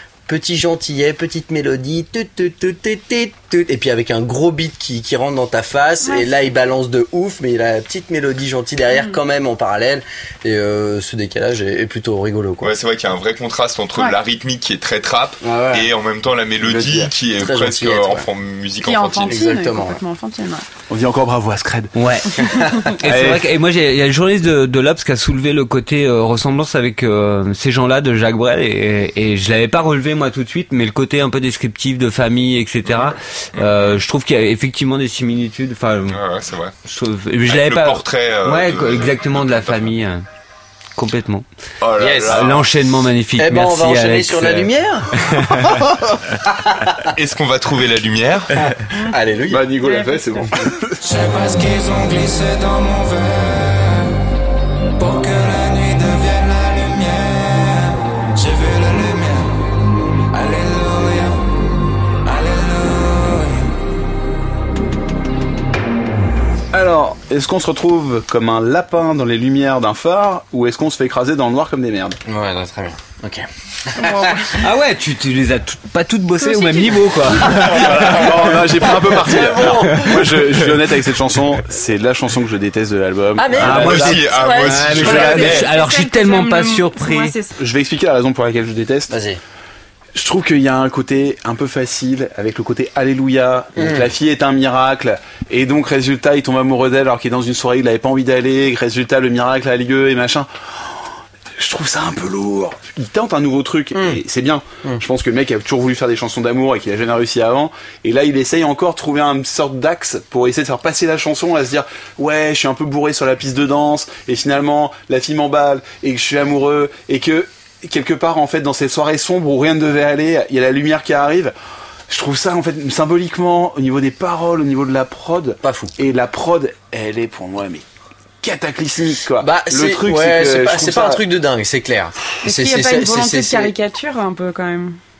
petit gentillet, petite mélodie, tut, tut, tut, et puis avec un gros beat qui, qui rentre dans ta face. Ouais. Et là, il balance de ouf, mais il a la petite mélodie gentille derrière Mm. quand même en parallèle. Et euh, ce décalage est, est plutôt rigolo, quoi. Ouais, c'est vrai qu'il y a un vrai contraste entre Ouais. la rythmique qui est très trap Ah ouais. et en même temps la mélodie qui est très presque enfant, musique Qui est enfantine. enfantine, Exactement, complètement enfantine. ouais. On dit encore bravo à Scred. Ouais. et c'est vrai que et moi il y a le journaliste de, de l'Obs qui a soulevé le côté euh, ressemblance avec euh, ces gens-là de Jacques Brel et, et je l'avais pas relevé moi tout de suite mais le côté un peu descriptif de famille etc. Euh, je trouve qu'il y a effectivement des similitudes. Enfin, Ouais, ouais, c'est vrai. je, trouve- je l'avais pas. portrait, euh, ouais, de- exactement de la famille. euh, Complètement. Oh là Yes. L'enchaînement magnifique. Eh ben, on Merci va enchaîner Alex. sur la Euh, lumière. Est-ce qu'on va trouver la lumière? Alléluia. Bah, Nico l'a fait, c'est bon. Je sais pas ce qu'ils ont glissé dans mon verre Alors, est-ce qu'on se retrouve comme un lapin dans les lumières d'un phare ou est-ce qu'on se fait écraser dans le noir comme des merdes Ouais, non, très bien. Ok. Ah ouais, tu, tu les as pas toutes bossées au même niveau, quoi. Non, non, j'ai pris un peu parti. Alors, moi, je, je suis honnête avec cette chanson. C'est la chanson que je déteste de l'album. Ah, merde. Ah, moi, aussi, ah, moi aussi, mais je je alors, je suis tellement pas surpris. Moi. Je vais expliquer la raison pour laquelle je déteste. Vas-y. Je trouve qu'il y a un côté un peu facile avec le côté Alléluia. Donc, La fille est un miracle. Et donc, résultat, il tombe amoureux d'elle alors qu'il est dans une soirée, il n'avait pas envie d'aller. Résultat, le miracle a lieu et machin. Je trouve ça un peu lourd. Il tente un nouveau truc et c'est bien. Je pense que le mec a toujours voulu faire des chansons d'amour et qu'il a jamais réussi avant. Et là, il essaye encore de trouver une sorte d'axe pour essayer de faire passer la chanson à se dire ouais, je suis un peu bourré sur la piste de danse et finalement la fille m'emballe et que je suis amoureux et que quelque part en fait dans cette soirée sombre où rien ne devait aller, il y a la lumière qui arrive. Je trouve ça en fait symboliquement au niveau des paroles, au niveau de la prod, Pas fou. et la prod, elle est pour moi mais cataclysmique quoi. Bah, le c'est truc ouais, c'est pas, je trouve c'est pas ça- un truc de dingue, c'est clair. Est-ce C'est- qu'il n'y a c'est- pas une c'est- volonté c'est- de c'est- caricature un peu quand même?